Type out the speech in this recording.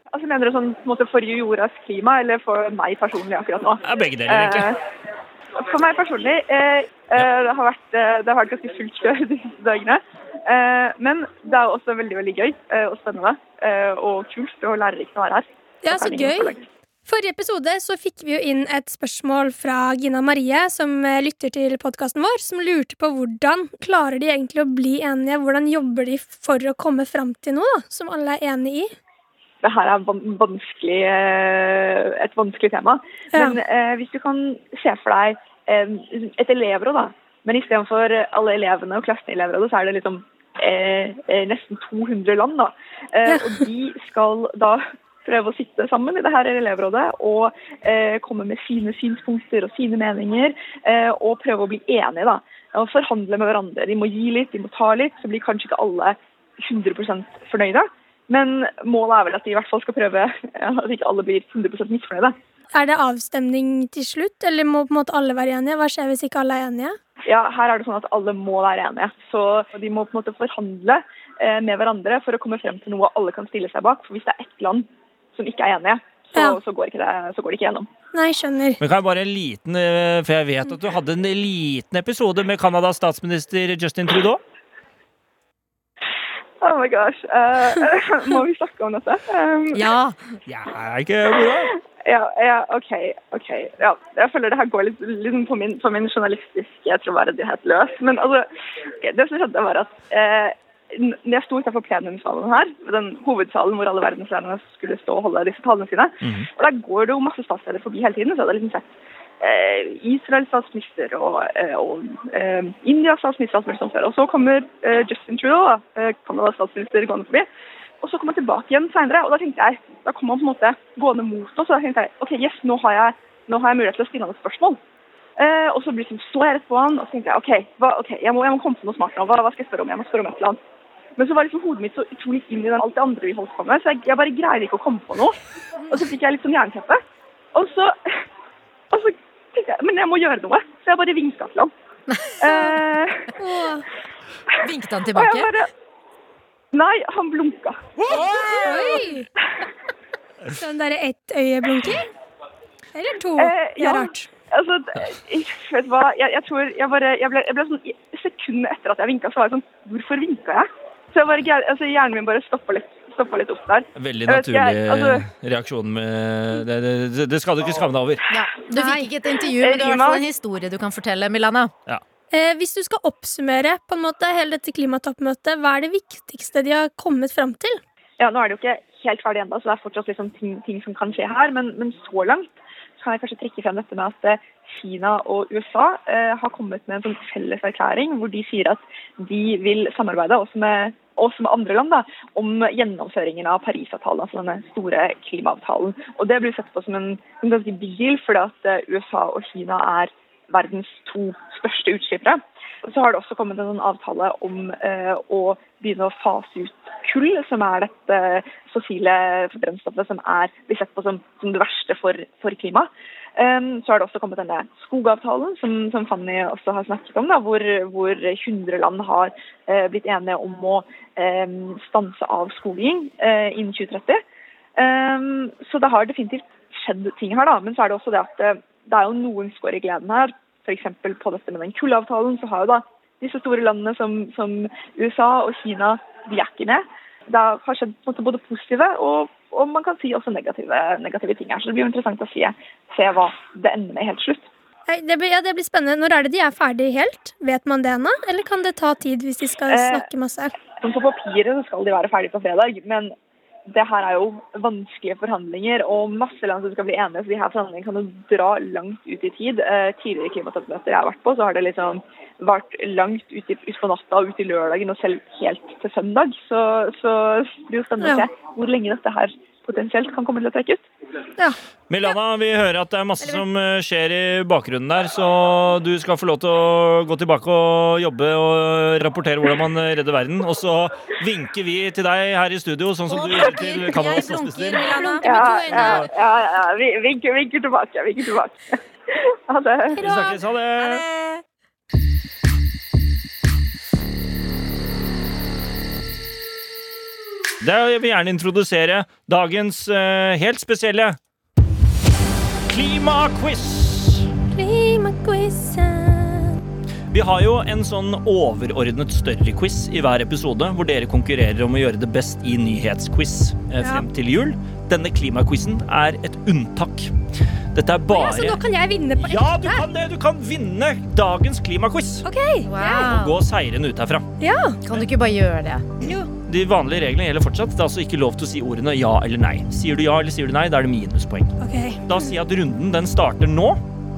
Altså, mener du sånn på en måte for jordas klima, eller for meg personlig akkurat nå? Ja, begge deler, egentlig. Eh, for meg personlig, eh, eh, det, har vært, eh, det har vært ganske fullt kjør de siste dagene. Eh, men det er jo også veldig, veldig gøy eh, og spennende eh, og kult og lærerikt å være her. Ja, Da så kan ingen gøy. klage. Forrige episode så fikk vi jo inn et spørsmål fra Gina Marie, som eh, lytter til podkasten vår, som lurte på hvordan klarer de egentlig å bli enige? Hvordan jobber de for å komme fram til noe da, som alle er enig i? det her er van vanskelig, eh, et vanskelig tema. Ja. Men eh, hvis du kan se for deg eh, et elevråd, da. Men istedenfor alle elevene og klassen i elevrådet, så er det liksom eh, eh, nesten 200 land, da. Eh, Ja. Og de skal da prøve å sitte sammen i det her elevrådet og eh, komme med sine synspunkter og sine meninger, eh, og prøve å bli enige, da. Og forhandle med hverandre. De må gi litt, de må ta litt. Så blir kanskje ikke alle 100 fornøyde. Men målet er vel at de i hvert fall skal prøve at ikke alle blir 100 misfornøyde. Er det avstemning til slutt, eller må på en måte alle være enige? Hva skjer hvis ikke alle er enige? Ja, her er det sånn at alle må være enige. Så de må på en måte forhandle eh, med hverandre for å komme frem til noe alle kan stille seg bak. For hvis det er ett land som ikke er enige, så, Ja. så, går, ikke det, så går det ikke gjennom. Nei, skjønner. Men kan jeg bare en liten, eh, for jeg vet at du hadde en liten episode med Canadas statsminister Justin Trudeau. Oh my gosh. Eh, må vi snakke om dette? Um, Ja. Ja, er ikke moro? ja, ja, OK. ok. Ja, jeg føler det her går litt, liksom på, min, på min journalistiske troverdighet løs. Men altså, ok, det som skjedde, var at eh, n- når jeg sto utenfor plenumssalen her, den hovedsalen hvor alle verdenslederne skulle stå og holde disse talene sine, Mhm. og der går det jo masse statsledere forbi hele tiden, så jeg hadde liksom sett eh, Israels statsminister og, eh, og eh, Indias statsminister, statsminister som før. Og så kommer eh, Justin Trudeau, da, eh, Canadas statsminister, gående forbi. Og så kom han tilbake igjen senere, og da tenkte jeg, da kom han på en måte gående mot oss. Og da tenkte jeg ok, yes, nå har jeg, nå har jeg mulighet til å stille han et spørsmål. Eh, og så blir liksom, så jeg rett på han, og så tenkte jeg ok, hva, ok, jeg, må, jeg må komme på noe smart nå. Hva, hva skal jeg spørre om? Jeg må spørre om et eller annet. Men så var liksom hodet mitt så utrolig inn i den, alt det andre vi holdt på med, så jeg, jeg bare greier ikke å komme på noe. Og så fikk jeg litt sånn jernteppe. Og så, og så tenkte jeg men jeg må gjøre noe, så jeg bare vinka til han. Eh, Åh, Vinket han og jeg tilbake? bare Nei, han blunka. oi! Sånn derre ettøyeblinker? Eller to? Eh, Det ja. er rart. Altså, jeg, vet du hva, jeg, jeg tror jeg bare Jeg ble, jeg ble sånn Sekundet etter at jeg vinka, så var jeg sånn Hvorfor vinka jeg? Så jeg bare, greide- altså, hjernen min bare stoppa litt, stoppa litt opp der. Veldig Jeg vet ikke, naturlig jeg- altså- reaksjon. Med, det, det- det, det skal du ikke skamme deg over. Ja. Du fikk Nei. ikke et intervju, men du har i hvert Rima. fall en historie du kan fortelle, Milana. Eh, hvis du skal oppsummere på en måte hele dette klimatoppmøtet, hva er det viktigste de har kommet fram til? Ja, nå er det jo ikke helt ferdig ennå, så det er fortsatt liksom ting, ting som kan skje her. Men, men så langt så kan jeg kanskje trekke frem dette med at eh, Kina og USA eh, har kommet med en sånn felles erklæring hvor de sier at de vil samarbeide også med, også med andre land da, om gjennomføringen av Parisavtalen, altså denne store klimaavtalen. Og det blir sett på som en, en ganske big deal, fordi at eh, USA og Kina er verdens to største utslippere. Og så har det også kommet en sånn avtale om eh, å begynne å fase ut kull, som er dette eh, fossile brennstoffet som er, blir sett på som, som det verste for, for klimaet. Em, så har det også kommet denne skogavtalen, som, som Fanny også har snakket om, da, hvor, hvor 100 land har eh, blitt enige om å em, stanse av skoging eh, innen 2030. Em, Ehm, så det har definitivt skjedd ting her, da. Men så er det også det at eh, det er jo noen skår i gleden her. F.eks. på dette med den kullavtalen, så har jo da disse store landene som, som USA og Kina, de er ikke med. Det har skjedd på en måte både positive og, og man kan si også negative, negative ting her. Så det blir jo interessant å se, se hva det ender med helt til slutt. Nei, Det blir, ja, det blir spennende. Når er det de er ferdig helt? Vet man det ennå? Eller kan det ta tid hvis de skal Eh, snakke masse? Sånn på papiret så skal de være ferdige på fredag, men det her er jo vanskelige forhandlinger og masse land som skal bli enige, så de her forhandlingene kan jo dra langt ut i tid. Eh, tidligere klimatoppmøter jeg har vært på, så har det liksom vært langt ut, i, ut på natta og ut i lørdagen og selv helt til søndag. Så, så det blir jo spennende å se hvor lenge dette her potensielt kan komme til å trekke ut. Milana, vi hører at det er masse som eh, skjer i bakgrunnen der, så du skal få lov til å gå tilbake og jobbe og rapportere hvordan man eh, redder verden. Og så vinker vi til deg her i studio, sånn som du gjør til Jeg Kanadas blunker, statsminister. Milana. Ja, ja, ja, ja. Vi vinker, vinker tilbake. Vinker tilbake. Ha det. Vi snakkes, ha det! Da vil vi gjerne introdusere dagens eh, helt spesielle klimaquiz. Klimaquizen. Vi har jo en sånn overordnet større quiz i hver episode, hvor dere konkurrerer om å gjøre det best i nyhetsquiz eh, Ja. frem til jul. Denne klimaquizen er et unntak. Dette er Ja, så nå bare kan jeg vinne på Ja, du kan det! Du kan vinne dagens klimaquiz! OK. Wow. Gå seirende ut herfra. Ja. Kan du ikke bare gjøre det? Jo. De vanlige reglene gjelder fortsatt. Det er altså ikke lov til å si ordene ja eller nei. Sier du ja eller sier du nei, da er det minuspoeng. OK. Da sier jeg at runden den starter nå.